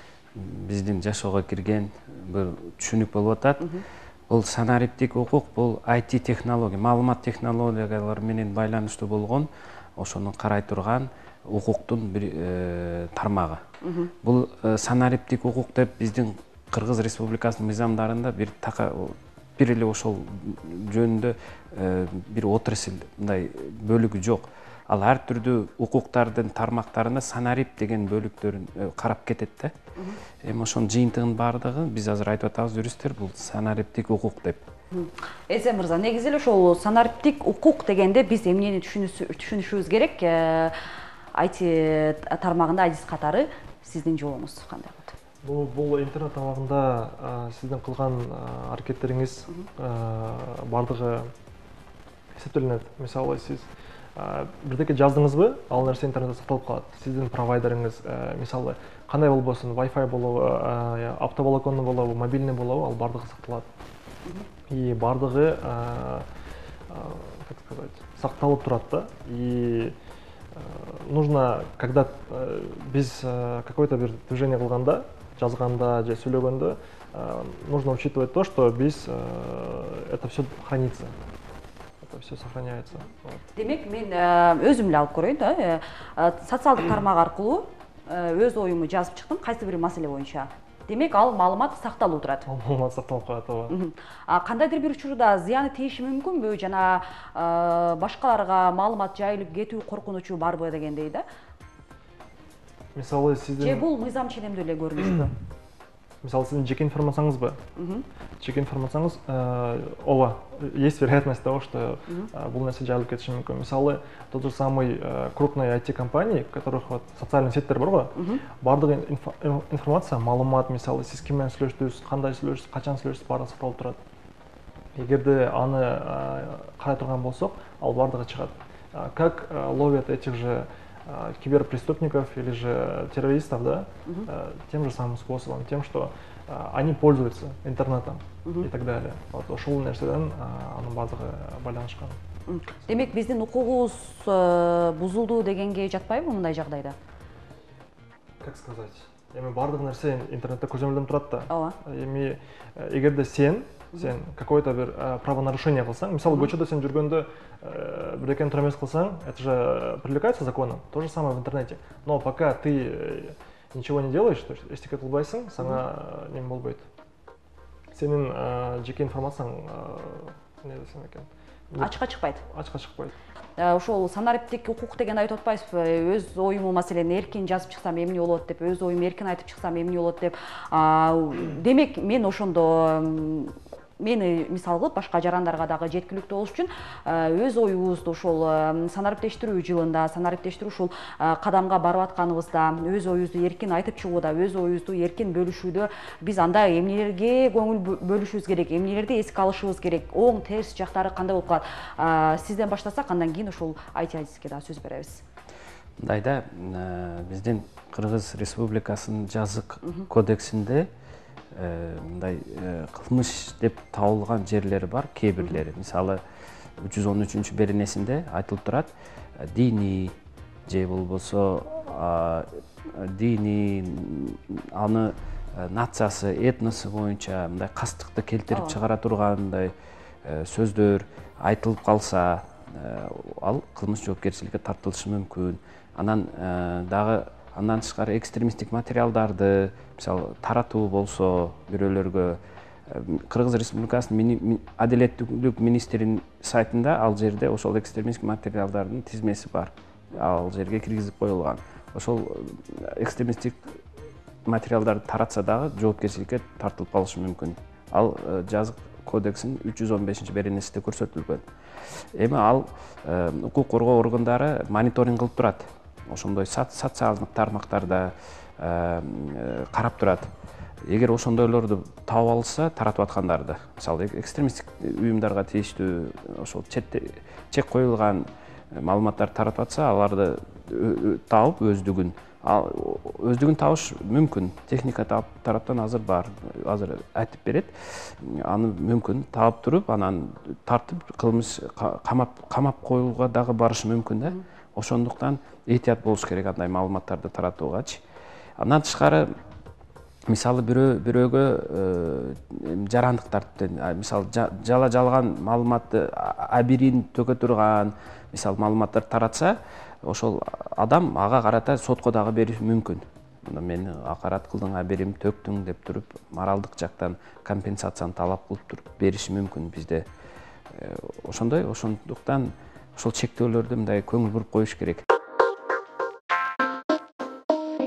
биздин жашоого кирген бир түшүнүк болуп атат бул санариптик укук бул IT технология маалымат технологиялары менен байланыштуу болгон ошону карай турган укуктун бир э, тармагы бул э, санариптик укук деп биздин кыргыз республикасынын мыйзамдарында бир така бир эле ошол жөнүндө э, бир отрасль мындай бөлүгү жок ал ар түрдүү укуктардын тармактарына санарип деген бөлүктөрүн карап кетет да. Эми ошонун жыйынтыгынын баардыгы биз азыр айтып атабыз юристтер бул санариптик укук деп. Эзе мырза негизи эле ошол санариптик укук дегенде биз эмнени түшүнүшүбүз керек? Айти тармагында адис катары сиздин жолуңуз кандай болот? Бул бул интернет тармагында сиздин кылган аракеттериңиз баардыгы эсептелинет. Мисалы сиз бирдеке жаздыңызбы ал нерсе интернетте сакталып калат сиздин провайдериңиз мисалы кандай болбосун wi fi болобу оптоволоконный болобу мобильный болобу ал баардыгы сакталат и баардыгы как сказать сакталып турат да. И нужно когда биз какой то бир движение кылганда жазганда же сүйлөгөндө нужно учитывать то что биз это все хранится. Это все сохраняется. Демек мен өзүм эле алып көрөйүн да социалдык тармак аркылуу өз оюмду жазып чыктым кайсы бир маселе боюнча. Демек ал маалымат сакталып турат. Ал маалымат сакталып калат ооба. Кандайдыр бир учурда зыяны тийиши мүмкүнбү? Жана башкаларга маалымат жайылып кетүү коркунучу барбы дегендей да? Мисалы сиздин же бул мыйзам ченемдүү эле көрүнүшпү мисалы сиздин жеке информацияңызбы жеке информацияңыз ооба есть вероятность того что бул нерсе жайылып кетиши мүмкүн мисалы тот же самый крупный IT компании которых вот социальный сеттер бар го баардык информация маалымат мисалы сиз ким менен сүйлөштүңүз кандай сүйлөштүңүз качан сүйлөштүңүз баардыгы сакталып турат эгерде аны карай турган болсок ал баардыгы чыгат как ловят этих же киберпреступников или же террористов, да, тем же самым способом, тем, что они пользуются интернетом и так далее. Вот ошол нерседен анын баардыгы байланышкан. Демек биздин укугубуз бузулду дегенге жатпайбы мындай жагдайда? Как сказать? Эми баардык нерсе интернетте көзөмөлдөнүп турат да. Ооба. Эми эгерде сен сен какое то бир правонарушение кылсаң мисалы көчөдө сен жүргөндө бирдекени туура эмес кылсаң это же привлекается законом? То же самое в интернете. Но пока ты ничего не делаешь то есть эчтеке кылбайсың сага неме болбойт сенин жеке информацияң эмне десем экен ачыкка чыкпайт ачыкка чыкпайт ошол санариптик укук дегенди айтып атпайсызбы өз оюмду маселен эркин жазып чыксам эмне болот деп өз оюмду эркин айтып чыксам эмне болот деп. Демек мен ошондо мени мисал кылып башка жарандарга дагы жеткиликтүү болуш үчүн өз оюбузду ошол санариптештирүү жылында санариптештирүү ушул кадамга барып атканыбызда өз оюбузду эркин айтып чыгууда өз оюбузду эркин бөлүшүүдө биз анда эмнелерге көңүл бөлүшүбүз керек эмнелерди эске алышыбыз керек оң терс жактары кандай болуп калат? Сизден баштасак андан кийин ушул айти адиске дагы сөз беребиз. Мындай да биздин кыргыз республикасынын жазык кодексинде мындай кылмыш деп табылган жерлери бар кээ бирлери мисалы үч жүз он үчүнчү беренесинде айтылып турат диний же болбосо диний аны нациясы этносу боюнча мындай кастыкты келтирип чыгара турган мындай сөздөр айтылып калса ал кылмыш жоопкерчиликке тартылышы мүмкүн. Анан дагы андан тышкары экстремисттик материалдарды мисалы таратуу болсо бирөөлөргө кыргыз республикасынын адилеттүүлүк министринин сайтында ал жерде ошол экстремистский материалдардын тизмеси бар. Ал жерге киргизип коюлган. Ошол экстремисттик материалдарды таратса дагы жоопкерчиликке тартылып калышы мүмкүн. Ал жазык кодексинин үч жүз он бешинчи беренесинде көрсөтүлгөн. Эми ал укук коргоо органдары мониторинг кылып турат. Ошондой социалдык тармактарда карап турат. Эгер ошондойлорду таап алышса таратып аткандарды мисалы экстремисттик уюмдарга тийиштүү ошол чек коюлган маалыматтарды таратып атса аларды таап өздүгүн. Ал өздүгүн табыш мүмкүн. Техника тараптан азыр бар азыр айтып берет. Аны мүмкүн таап туруп анан тартып кылмыш камап камап коюуга дагы барышы мүмкүн да. Ошондуктан этият болуш керек андай маалыматтарды таратуугачы андан тышкары мисалы бирөө бирөөгө жарандыктарды мисалы жала жалган маалыматты абийирин төкө турган мисалы маалыматтарды таратса ошол адам ага карата сотко дагы бериши мүмкүн. Мына мен акарат кылдың абийиримди төктүң деп туруп моралдык жактан компенсацияны талап кылып туруп бериши мүмкүн бизде. Ошондой ошондуктан ошол чектөөлөрдү мындай көңүл буруп коюш керек